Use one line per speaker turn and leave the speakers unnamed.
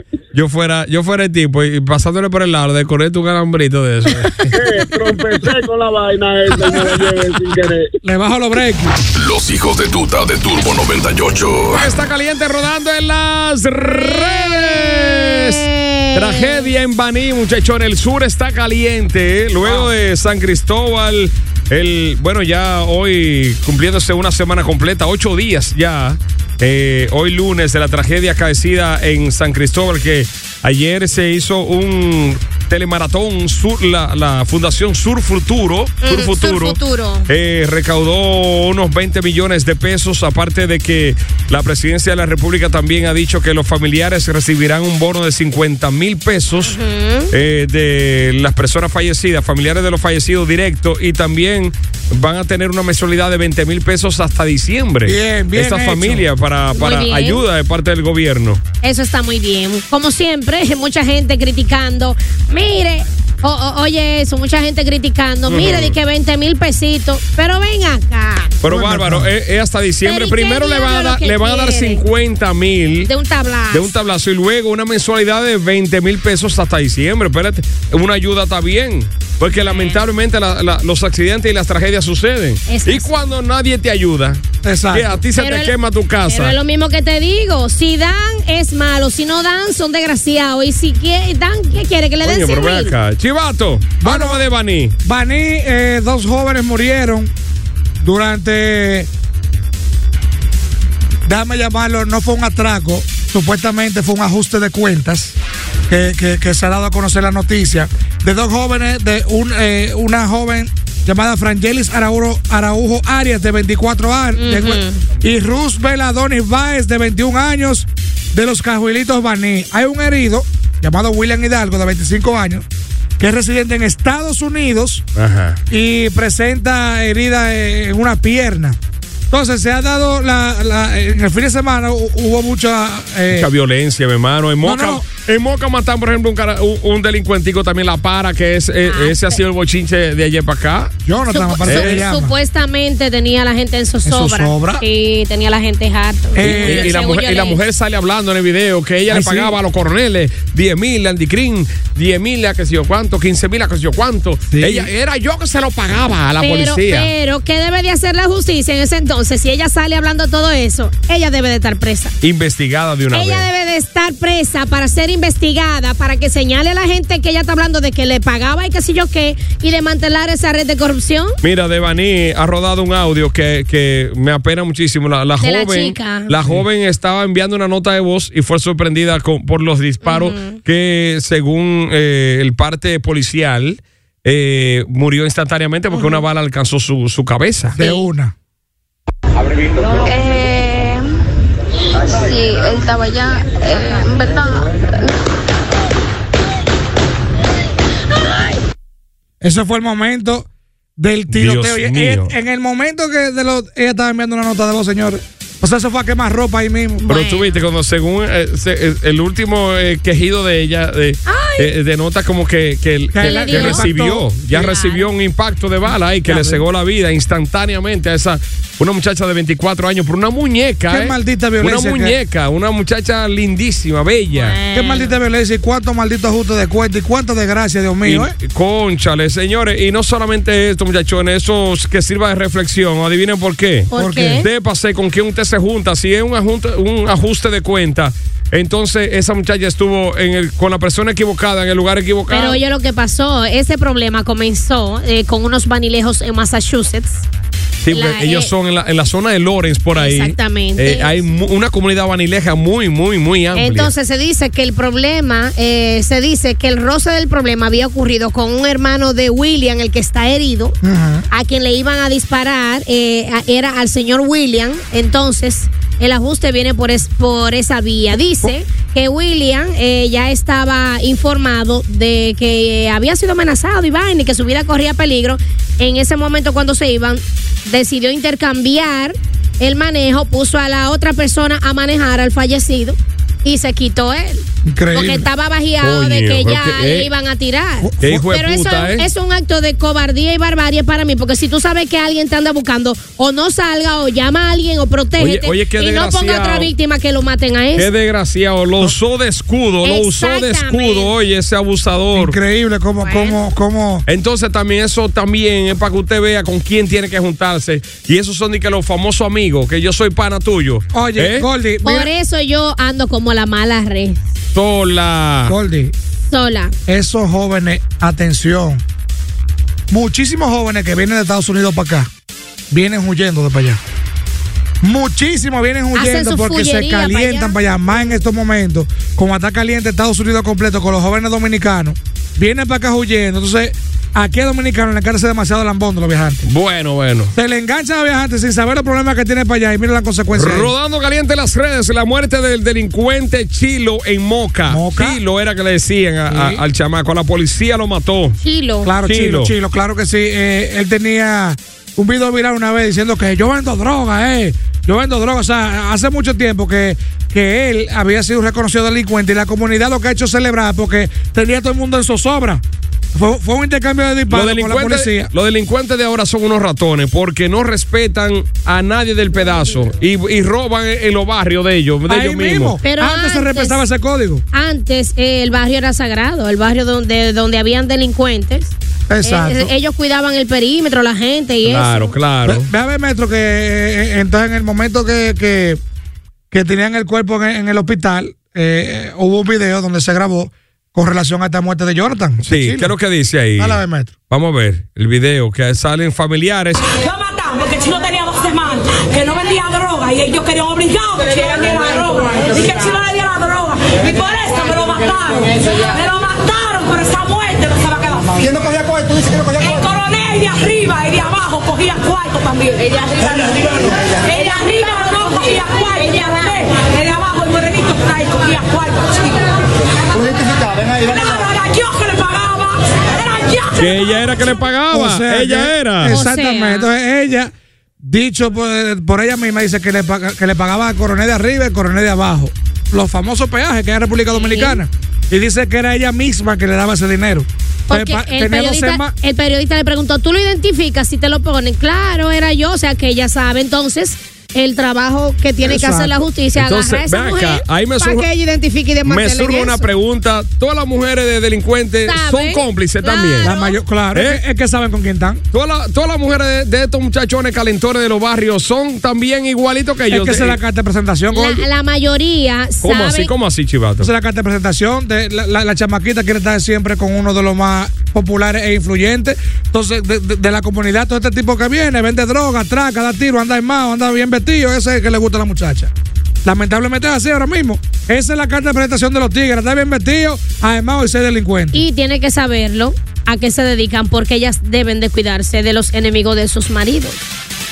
Yo fuera, yo fuera el tipo y pasándole por el lado, decoré tu galambrito de eso.
Eh, trompecé con la vaina esa y me la llevé sin querer.
Le bajo los breaks.
Los hijos de tuta de Turbo 98.
Está caliente rodando en las redes. Tragedia en Baní, muchachos. El sur está caliente. ¿eh? Luego de San Cristóbal, el bueno, ya hoy cumpliéndose una semana completa, ocho días ya. eh, hoy lunes de la tragedia acaecida en San Cristóbal, que ayer se hizo un telemaratón, sur, la, la Fundación Sur Futuro. Sur
Mm, Sur
Futuro.
Futuro.
Eh, recaudó unos 20 millones de pesos, aparte de que la presidencia de la República también ha dicho que los familiares recibirán un bono de 50 mil pesos eh, de las personas fallecidas, familiares de los fallecidos directos, y también van a tener una mensualidad de 20 mil pesos hasta diciembre.
Bien, bien
Esta
hecho.
familia para,
Muy
para
bien.
ayuda de parte del gobierno.
Eso está muy bien. Como siempre, mucha gente criticando. Mire, o- o- oye eso, mucha gente criticando. Mire,
Ujú.
de que 20 mil pesitos. Pero ven acá.
Pero bárbaro, es es hasta diciembre.
Pero, ¿y qué
Primero le, va a
diablo
dar-
que
le van a dar
quiere?
50 mil.
De un tablazo.
de un tablazo y luego una mensualidad de 20 mil pesos hasta diciembre. Espérate, una ayuda está bien. Porque lamentablemente la- la- los accidentes y las tragedias suceden.
Es
y cuando nadie te ayuda, que a ti se
Pero
te
el-
quema tu
Pero
casa.
es lo mismo que te digo. Si dan, es malo. Si no dan, son desgraciados. Y si quie- dan, ¿qué quiere? Que le den
Coño, pero
100
ven
mil.
acá. Chivato, mano de Baní.
Baní, eh, dos jóvenes murieron durante. Déjame llamarlo, no fue un atraco, supuestamente fue un ajuste de cuentas que, que- que se ha dado a conocer la noticia. De dos jóvenes, de un, eh, una joven llamada Frangelis Araujo, Araujo Arias, de 24 años, y Roosevelt Adonis Baez, de 21 años, de los Cajuelitos Baní. Hay un herido llamado William Hidalgo, de 25 años, que es residente en Estados Unidos
Ajá.
y presenta herida eh, en una pierna. Entonces se ha dado la, la- en el fin de semana hu- hubo mucha eh,
Mucha violencia, mi hermano. En Moca,
no.
en Moca matan, por ejemplo, un, cara- un- un delincuentico también la para, que es, eh,
Ah,
ese ha sido el bochinche de ayer para acá.
Yo no
Supu- su- eh, Supuestamente tenía la gente en zozobra.
zozobra.
Sí, tenía la gente harta.
Eh, y, y la
Según
mujer,
yo
y la
leí.
mujer sale hablando en el video que ella
Ay,
le pagaba
sí.
a los coroneles 10 mil, Andy Green, 10 mil a que sé yo cuánto, 15 mil a que sé yo cuánto. Ella, era yo que se lo pagaba a la
pero,
policía.
Pero, ¿qué debe de hacer la justicia en ese entonces? Si ella sale hablando todo eso, ella debe de estar presa.
Investigada de una
Ella
vez.
debe de estar presa para ser investigada, para que señale a la gente que ella está hablando de que le pagaba y qué sé yo qué, y desmantelar esa red de corrupción.
Mira, Devani ha rodado un audio que, que me apena muchísimo. La, la
De la
joven,
chica. Sí.
joven estaba enviando una nota de voz y fue sorprendida con- por los disparos que, según eh, el parte policial, eh, murió instantáneamente porque una bala alcanzó su, su cabeza.
de una.
Eh, sí, él estaba allá. eh, en verdad,
Ese fue el momento del tiroteo.
Dios
Y en-
mío.
En, el momento que de los, ella estaba enviando una nota de los señores. O sea, eso fue a quemar ropa ahí mismo.
Pero tú viste, cuando según eh, se- eh, el último eh, quejido de ella, de, eh, denota como que, que, el-
Que
que-
le
que
dio.
recibió, ya recibió un impacto de bala y que
Ya
le
ves.
cegó la vida instantáneamente a esa, una muchacha de 24 años, por una muñeca.
Qué
eh.
maldita violencia que
Una
hay.
muñeca, una muchacha lindísima, bella.
Qué maldita violencia y cuánto maldito ajuste de cuenta y cuánta desgracia, Dios mío. ¿eh?
Y- Cónchale, señores, y no solamente esto, muchachones, eso es que sirva de reflexión. Adivinen por qué.
¿Por qué?
Dépase con quién usted se junta. Si es un, ajunte- un ajuste de cuenta, entonces esa muchacha estuvo en el, con la persona equivocada, en el lugar equivocado.
Pero oye lo que pasó, ese problema comenzó eh, con unos vanilejos en Massachusetts.
Sí, porque
la-
ellos
eh,
son en la, en la zona de Lawrence, por ahí.
Exactamente.
Eh, hay mu- una comunidad vanileja muy, muy, muy amplia.
Entonces se dice que el problema, eh, se dice que el roce del problema había ocurrido con un hermano de William, el que está herido, a quien le iban a disparar, eh, a- era al señor William. Entonces el ajuste viene por, es- por esa vía. Dice que William eh, ya estaba informado de que eh, había sido amenazado Iván y que su vida corría peligro. En ese momento cuando se iban, decidió intercambiar el manejo, puso a la otra persona a manejar al fallecido y se quitó él.
Increíble.
Porque estaba bajeado de
Coño,
que
pero
ya
que, eh,
le iban a tirar.
qué hijo de
pero eso
puta,
es-
eh.
es un acto de cobardía y barbarie para mí, porque si tú sabes que alguien te anda buscando, o no salga, o llama a alguien, o protégete,
oye, qué
y no ponga
desgraciado.
otra víctima que lo maten a
Qué
él.
desgraciado, lo usó de escudo, lo usó de escudo, oye, ese abusador.
Increíble cómo, cómo, cómo.
Entonces también eso también es para que usted vea con quién tiene que juntarse. Y esos son de que los famosos amigos, que yo soy pana tuyo.
Oye,
¿Eh?
Goldie,
Por eso yo ando como la mala red.
sola.
Goldi,
Sola.
esos jóvenes, atención. Muchísimos jóvenes que vienen de Estados Unidos para acá, vienen huyendo de para allá. Muchísimos vienen
Hacen
huyendo
su
porque se
fullería pa'
calientan para allá. Más en estos momentos, como está caliente Estados Unidos completo con los jóvenes dominicanos, vienen para acá huyendo. Entonces, aquí a dominicanos le encarece demasiado lambón de los viajantes.
Bueno, bueno.
Se le engancha a los viajantes sin saber los problemas que tiene para allá y mira las consecuencias. ahí.
Rodando caliente las redes, la muerte del delincuente Chilo en Moca. Chilo era que le decían a- a- al chamaco. La policía lo mató.
Chilo.
Claro, chilo, chilo, claro que sí. Eh, él tenía un video viral una vez diciendo que yo vendo droga, eh. Yo vendo droga. O sea, hace mucho tiempo que, que él había sido un reconocido delincuente y la comunidad lo que ha hecho es celebrar porque tenía todo el mundo en zozobra. Fue, fue un intercambio de
Los
disparos con la
delincuentes,
policía.
los delincuentes de ahora son unos ratones porque no respetan a nadie del pedazo y, y roban en los barrios de ellos, de ellos mismos.
Pero antes,
se respetaba ese código.
Antes eh, el barrio era sagrado, el barrio donde, donde habían delincuentes.
Exacto.
Eh, ellos cuidaban el perímetro, la gente y eso.
claro.
Ve, ve a ver, maestro, que eh, entonces en el momento que, que, que tenían el cuerpo en, en el hospital, eh, hubo un video donde se grabó con relación a esta muerte de Jonathan.
Sí, ¿qué es lo que dice ahí?
A la vez, maestro.
Vamos a ver el video que salen familiares.
Lo mataron porque Chilo tenía dos semanas que no vendía droga y ellos querían obligados que Chilo vendiera la droga y que Chilo le diera la droga y por eso me lo mataron me lo mataron por esa muerte no se va a quedar ¿Quién no cogía cuarto? ¿Tú dices que no cogía cuarto? El coronel de arriba y de abajo cogía cuarto también el de arriba no el de arriba no cogía cuarto el de abajo el de abajo el morenito por ahí cogía cuarto Chilo ¿Lo justificaba? Ven ahí, Claro, era yo que le pagaba era yo que
Que ella era que le pagaba.
O sea,
ella
que-
era.
Exactamente. Entonces ella, dicho por, por ella misma, dice que le, paga- que le pagaba al coronel de arriba y al coronel de abajo. Los famosos peajes que hay en República Dominicana. Y dice que era ella misma que le daba ese dinero.
Porque
Pues,
Entonces, pa-
el
tenía dos
periodista,
sema-
el periodista le preguntó, ¿tú lo identificas si te lo ponen? Claro, era yo, o sea que ella sabe entonces el trabajo que tiene que
Exacto.
hacer la justicia,
Entonces,
agarrar a esa
ve
mujer
acá, ahí me
para
surge-
que ella identifique y
Me
desmantele
surge una
eso.
pregunta. Todas las mujeres de delincuentes son
¿Saben?
cómplices también.
La mayor, claro.
¿Eh?
Es, que, es que saben con quién están.
Todas las todas las mujeres de, de estos muchachones calentores de los barrios son también igualitos que
Es
yo.
que esa es la carta de presentación. Gold.
La, la mayoría
¿Cómo
sabe
así? ¿Cómo así, chivato?
Esa es la carta de presentación. De, Eh, la, la- la chamaquita quiere estar siempre con uno de los más populares e influyentes. Entonces, de, de- de la comunidad, todo este tipo que viene, vende droga, traca, da tiro, anda armado, anda bien vestido. Ese es el que le gusta a la muchacha. Lamentablemente es así ahora mismo. Esa es la carta de presentación de los tigres. Está bien vestido, armado y ser delincuente.
y tiene que saberlo a qué se dedican porque ellas deben de cuidarse de los enemigos de sus maridos.